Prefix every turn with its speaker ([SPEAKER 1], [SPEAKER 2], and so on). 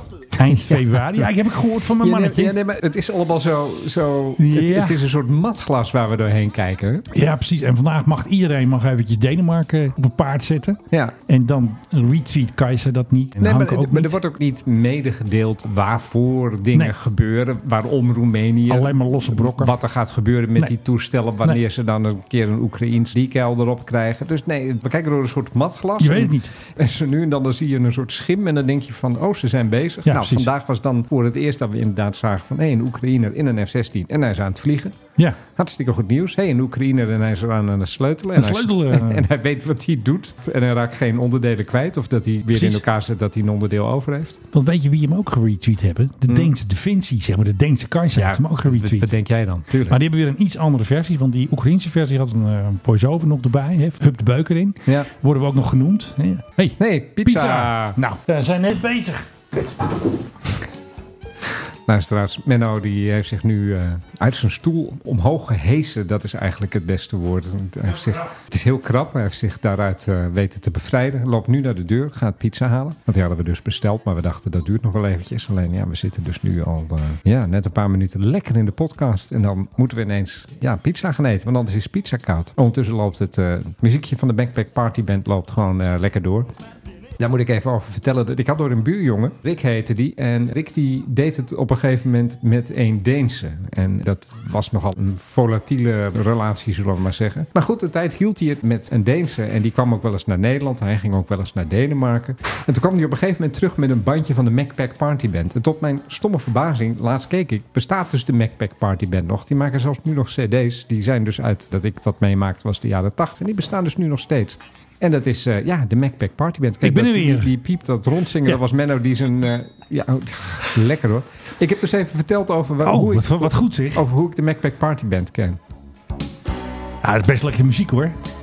[SPEAKER 1] Eind februari. Ja, ik heb ik gehoord van mijn
[SPEAKER 2] Ja, nee,
[SPEAKER 1] mannetje.
[SPEAKER 2] ja, nee, maar het is allemaal zo... zo het,
[SPEAKER 1] Ja.
[SPEAKER 2] het is een soort matglas waar we doorheen kijken.
[SPEAKER 1] Ja, precies. En vandaag mag iedereen mag eventjes Denemarken op een paard zetten.
[SPEAKER 2] Ja.
[SPEAKER 1] En dan retweet Keizer dat niet. En
[SPEAKER 2] Nee, maar,
[SPEAKER 1] Hanke ook
[SPEAKER 2] maar er
[SPEAKER 1] niet.
[SPEAKER 2] wordt ook niet medegedeeld waarvoor dingen
[SPEAKER 1] Nee.
[SPEAKER 2] gebeuren. Waarom Roemenië...
[SPEAKER 1] Alleen maar losse brokken.
[SPEAKER 2] Wat er gaat gebeuren met
[SPEAKER 1] Nee.
[SPEAKER 2] die toestellen... wanneer
[SPEAKER 1] Nee.
[SPEAKER 2] ze dan een keer een Oekraïns decal erop krijgen. Dus nee, we kijken door een soort matglas.
[SPEAKER 1] Je weet het
[SPEAKER 2] En-
[SPEAKER 1] niet.
[SPEAKER 2] En zo nu en dan, dan zie je een soort schim en dan denk je van, oh, ze zijn bezig.
[SPEAKER 1] Ja,
[SPEAKER 2] nou,
[SPEAKER 1] precies.
[SPEAKER 2] vandaag was dan voor het eerst dat we inderdaad zagen van, hé, een Oekraïner in een F-16 en hij is aan het vliegen.
[SPEAKER 1] Ja.
[SPEAKER 2] Hartstikke goed nieuws. Hé, een Oekraïner en hij is eraan aan het sleutelen.
[SPEAKER 1] Een
[SPEAKER 2] En hij-
[SPEAKER 1] sleutel, eh.
[SPEAKER 2] en hij weet wat hij doet. En hij raakt geen onderdelen kwijt. Of dat hij weer
[SPEAKER 1] Precies.
[SPEAKER 2] in elkaar zet dat hij een onderdeel over heeft.
[SPEAKER 1] Want weet je wie hem ook geretweet hebben?
[SPEAKER 2] Hmm?
[SPEAKER 1] De Deense Defensie, zeg maar. De Deense Keizer heeft hem ook
[SPEAKER 2] wat, wat
[SPEAKER 1] geretweet.
[SPEAKER 2] denk jij dan? Tuurlijk.
[SPEAKER 1] Maar die hebben weer een iets andere versie. Want die Oekraïnse versie had een eh, voice-over nog erbij. Hè. Hup de beuker in.
[SPEAKER 2] Ja.
[SPEAKER 1] Worden we ook nog genoemd. Hé, hey,
[SPEAKER 2] Nee, pizza.
[SPEAKER 1] pizza. Nou, we zijn net bezig.
[SPEAKER 2] Luisteraars, Menno die heeft zich nu eh, uit zijn stoel omhoog gehesen. Dat is eigenlijk het beste woord. Want Hij heeft zich, het is heel krap, maar hij heeft zich daaruit eh, weten te bevrijden. Loopt nu naar de deur, gaat pizza halen. Want die hadden we dus besteld, maar we dachten dat duurt nog wel eventjes. Alleen ja, we zitten dus nu al eh, ja, net een paar minuten lekker in de podcast. En dan moeten we ineens ja, pizza gaan eten, want anders is pizza koud. Ondertussen loopt het eh, muziekje van de Backpack Party Band loopt gewoon eh, lekker door. Daar moet ik even over vertellen. dat Ik had door een buurjongen, Rick heette die. En Rick die deed het op een gegeven moment met een Deense. En dat was nogal een volatiele relatie, zullen we maar zeggen. Maar goed, de tijd hield hij het met een Deense. En die kwam ook wel eens naar Nederland. Hij ging ook wel eens naar Denemarken. En toen kwam hij op een gegeven moment terug met een bandje van de Macpack Party Band. En tot mijn stomme verbazing, laatst keek ik, bestaat dus de Macpack Party Band nog. Die maken zelfs nu nog cd's. Die zijn dus uit, dat ik dat meemaakte, was de jaren 80. En die bestaan dus nu nog steeds. En dat is eh, ja, de Macpack Party Band.
[SPEAKER 1] Ik ben er
[SPEAKER 2] dat
[SPEAKER 1] weer.
[SPEAKER 2] die- Die piep, dat rondzingen, dat was Menno die zijn... eh, ja, oh, lekker hoor. Ik heb dus even verteld over, wa-
[SPEAKER 1] Oh,
[SPEAKER 2] hoe,
[SPEAKER 1] wat,
[SPEAKER 2] ik,
[SPEAKER 1] wat goed zeg.
[SPEAKER 2] over hoe ik de Macpack Party Band ken.
[SPEAKER 1] Ja, Ah, dat is best lekkere muziek hoor.